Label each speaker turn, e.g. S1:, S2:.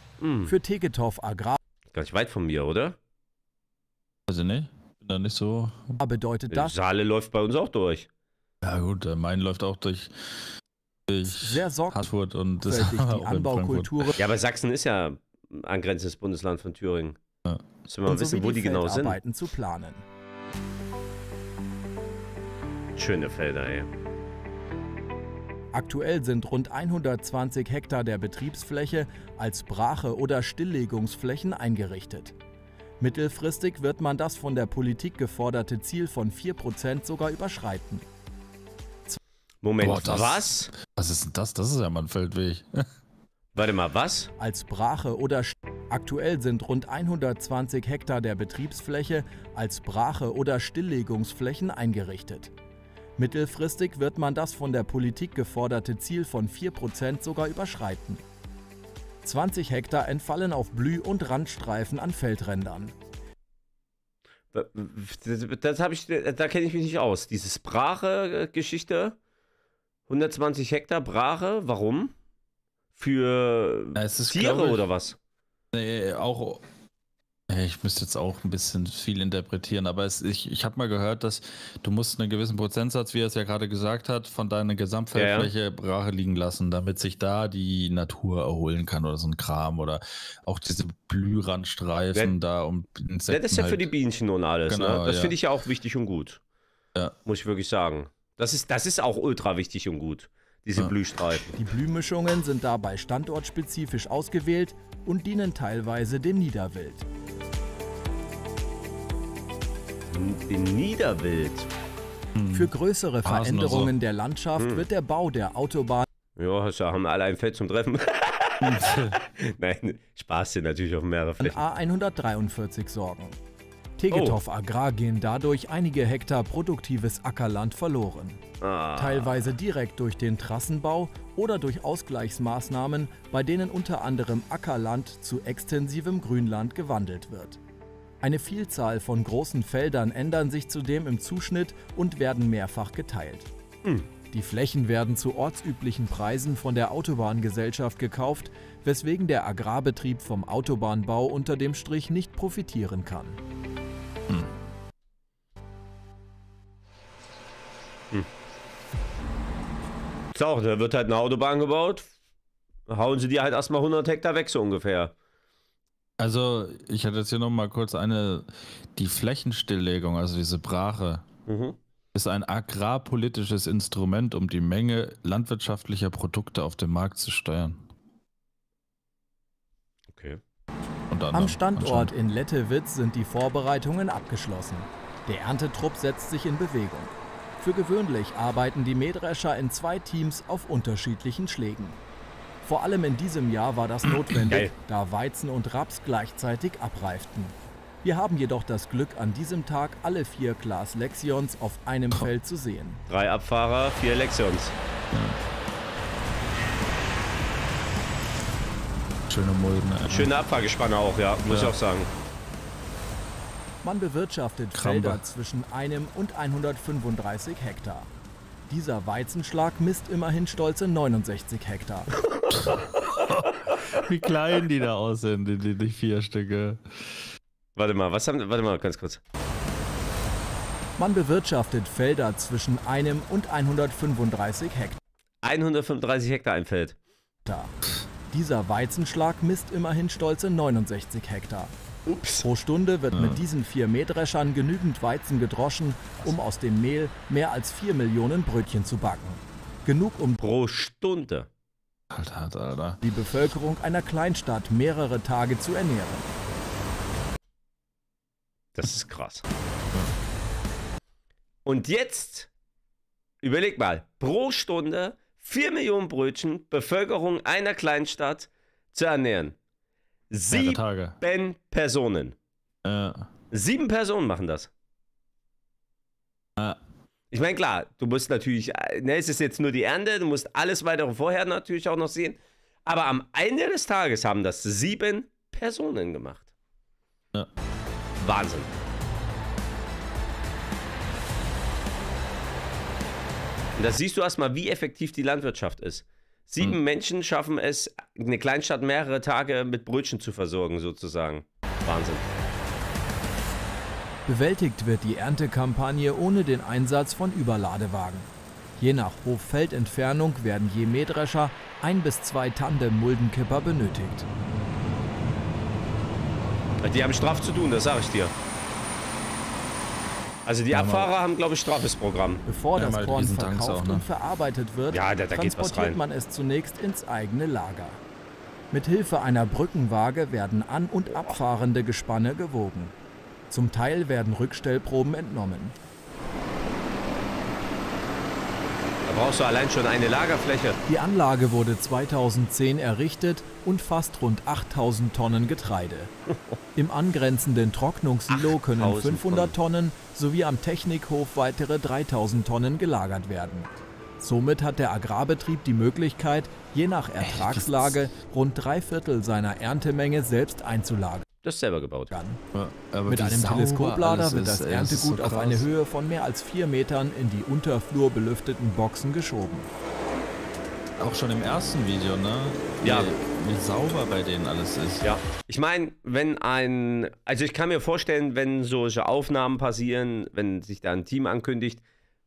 S1: Mm. Für Tegethoff Agrar.
S2: Gar nicht weit von mir, oder?
S3: Also nicht. Bin da nicht so.
S1: Bedeutet das.
S2: Saale läuft bei uns auch durch.
S3: Ja gut, mein läuft auch durch, durch
S1: sehr
S3: und das
S1: die Anbaukultur.
S2: Ja, aber Sachsen ist ja angrenzendes Bundesland von Thüringen. Ja. Müssen wir mal wissen, wo die, die genau sind.
S1: zu planen.
S2: Schöne Felder, ey.
S1: Aktuell sind rund 120 Hektar der Betriebsfläche als Brache- oder Stilllegungsflächen eingerichtet. Mittelfristig wird man das von der Politik geforderte Ziel von 4% sogar überschreiten.
S2: Moment, Boah, das, was?
S3: Was ist denn das? Das ist ja mal ein Feldweg.
S2: Warte mal, was?
S1: Als Brache oder Aktuell sind rund 120 Hektar der Betriebsfläche als Brache- oder Stilllegungsflächen eingerichtet. Mittelfristig wird man das von der Politik geforderte Ziel von 4% sogar überschreiten. 20 Hektar entfallen auf Blüh- und Randstreifen an Feldrändern.
S2: Das habe ich, da kenne ich mich nicht aus. Diese Brache-Geschichte, 120 Hektar Brache, warum? Für ist, Tiere oder was?
S3: Nee, auch. Ich müsste jetzt auch ein bisschen viel interpretieren, aber es, ich, ich habe mal gehört, dass du musst einen gewissen Prozentsatz, wie er es ja gerade gesagt hat, von deiner Gesamtfeldfläche ja, ja. Brache liegen lassen, damit sich da die Natur erholen kann oder so ein Kram oder auch diese Blührandstreifen ja, da um
S2: Insekten. das ist ja halt. für die Bienchen und alles. Ne? Genau, ne? Das finde ich ja auch wichtig und gut. Ja. Muss ich wirklich sagen. Das ist, das ist auch ultra wichtig und gut diese ja. Blühstreifen.
S1: Die Blühmischungen sind dabei standortspezifisch ausgewählt und dienen teilweise dem Niederwild.
S2: Dem Niederwild?
S1: Hm. Für größere Veränderungen so. der Landschaft hm. wird der Bau der Autobahn.
S2: Ja, haben alle ein Feld zum Treffen. Nein, Spaß sind natürlich auf mehrere Flächen.
S1: A143 sorgen. Tegethoff oh. Agrar gehen dadurch einige Hektar produktives Ackerland verloren. Ah. Teilweise direkt durch den Trassenbau oder durch Ausgleichsmaßnahmen, bei denen unter anderem Ackerland zu extensivem Grünland gewandelt wird. Eine Vielzahl von großen Feldern ändern sich zudem im Zuschnitt und werden mehrfach geteilt. Hm. Die Flächen werden zu ortsüblichen Preisen von der Autobahngesellschaft gekauft, weswegen der Agrarbetrieb vom Autobahnbau unter dem Strich nicht profitieren kann.
S2: So, da wird halt eine Autobahn gebaut. Hauen sie dir halt erstmal 100 Hektar weg, so ungefähr.
S3: Also, ich hatte jetzt hier nochmal kurz eine. Die Flächenstilllegung, also diese Brache, mhm. ist ein agrarpolitisches Instrument, um die Menge landwirtschaftlicher Produkte auf dem Markt zu steuern.
S2: Okay.
S1: Am Standort in Lettewitz sind die Vorbereitungen abgeschlossen. Der Erntetrupp setzt sich in Bewegung. Für gewöhnlich arbeiten die Mähdrescher in zwei Teams auf unterschiedlichen Schlägen. Vor allem in diesem Jahr war das notwendig, Geil. da Weizen und Raps gleichzeitig abreiften. Wir haben jedoch das Glück, an diesem Tag alle vier Glas Lexions auf einem Feld zu sehen.
S2: Drei Abfahrer, vier Lexions.
S3: Schöne Mulden. Alter.
S2: Schöne Abfahrgespanne auch, ja, muss ja. ich auch sagen.
S1: Man bewirtschaftet Krampe. Felder zwischen einem und 135 Hektar. Dieser Weizenschlag misst immerhin stolze 69 Hektar.
S3: Wie klein die da aussehen, die, die, die vier Stücke.
S2: Warte mal, was haben. Warte mal, ganz kurz.
S1: Man bewirtschaftet Felder zwischen einem und 135 Hektar.
S2: 135 Hektar ein Feld.
S1: Dieser Weizenschlag misst immerhin stolze 69 Hektar. Ups. Pro Stunde wird ja. mit diesen vier Mähdreschern genügend Weizen gedroschen, um aus dem Mehl mehr als 4 Millionen Brötchen zu backen. Genug um
S2: pro Stunde
S3: Alter, Alter.
S1: die Bevölkerung einer Kleinstadt mehrere Tage zu ernähren.
S2: Das ist krass. Und jetzt überleg mal, pro Stunde 4 Millionen Brötchen, Bevölkerung einer Kleinstadt zu ernähren. Sieben
S3: Tage.
S2: Personen.
S3: Äh,
S2: Sieben Personen machen das.
S3: äh,
S2: Ich meine, klar, du musst natürlich, äh, ne, es ist jetzt nur die Ernte, du musst alles weitere vorher natürlich auch noch sehen. Aber am Ende des Tages haben das sieben Personen gemacht.
S3: Ja.
S2: Wahnsinn. Und da siehst du erstmal, wie effektiv die Landwirtschaft ist. Sieben
S3: Hm.
S2: Menschen schaffen es, eine Kleinstadt mehrere Tage mit Brötchen zu versorgen, sozusagen. Wahnsinn.
S1: Bewältigt wird die Erntekampagne ohne den Einsatz von Überladewagen. Je nach Hof-Feldentfernung werden je Mähdrescher ein bis zwei Tandem-Muldenkipper benötigt.
S2: Die haben straff zu tun, das sage ich dir. Also die
S3: Ja,
S2: Abfahrer haben, glaube ich, straffes Programm.
S1: Bevor
S3: Ja,
S1: das Korn verkauft
S3: auch, ne?
S1: und verarbeitet wird,
S2: Ja, da- da
S1: transportiert man es zunächst ins eigene Lager. Mit Hilfe einer Brückenwaage werden an- und abfahrende Gespanne gewogen. Zum Teil werden Rückstellproben entnommen.
S2: Da brauchst du allein schon eine Lagerfläche.
S1: Die Anlage wurde 2010 errichtet und fasst rund 8000 Tonnen Getreide. Im angrenzenden Trocknungssilo können
S2: 8000
S1: 500 Tonnen sowie am Technikhof weitere 3000 Tonnen gelagert werden. Somit hat der Agrarbetrieb die Möglichkeit, je nach Ertragslage rund drei Viertel seiner Erntemenge selbst einzulagern.
S2: Das selber gebaut.
S3: ja, aber
S1: Mit einem
S3: sauber
S1: Teleskoplader wird das Erntegut
S3: so
S1: auf eine Höhe von mehr als vier Metern in die Unterflur belüfteten Boxen geschoben.
S3: Auch schon im ersten Video, ne? Wie,
S2: Ja.
S3: Wie sauber bei denen alles ist.
S2: Ja. Ich meine, wenn ein, also ich kann mir vorstellen, wenn solche Aufnahmen passieren, wenn sich da ein Team ankündigt,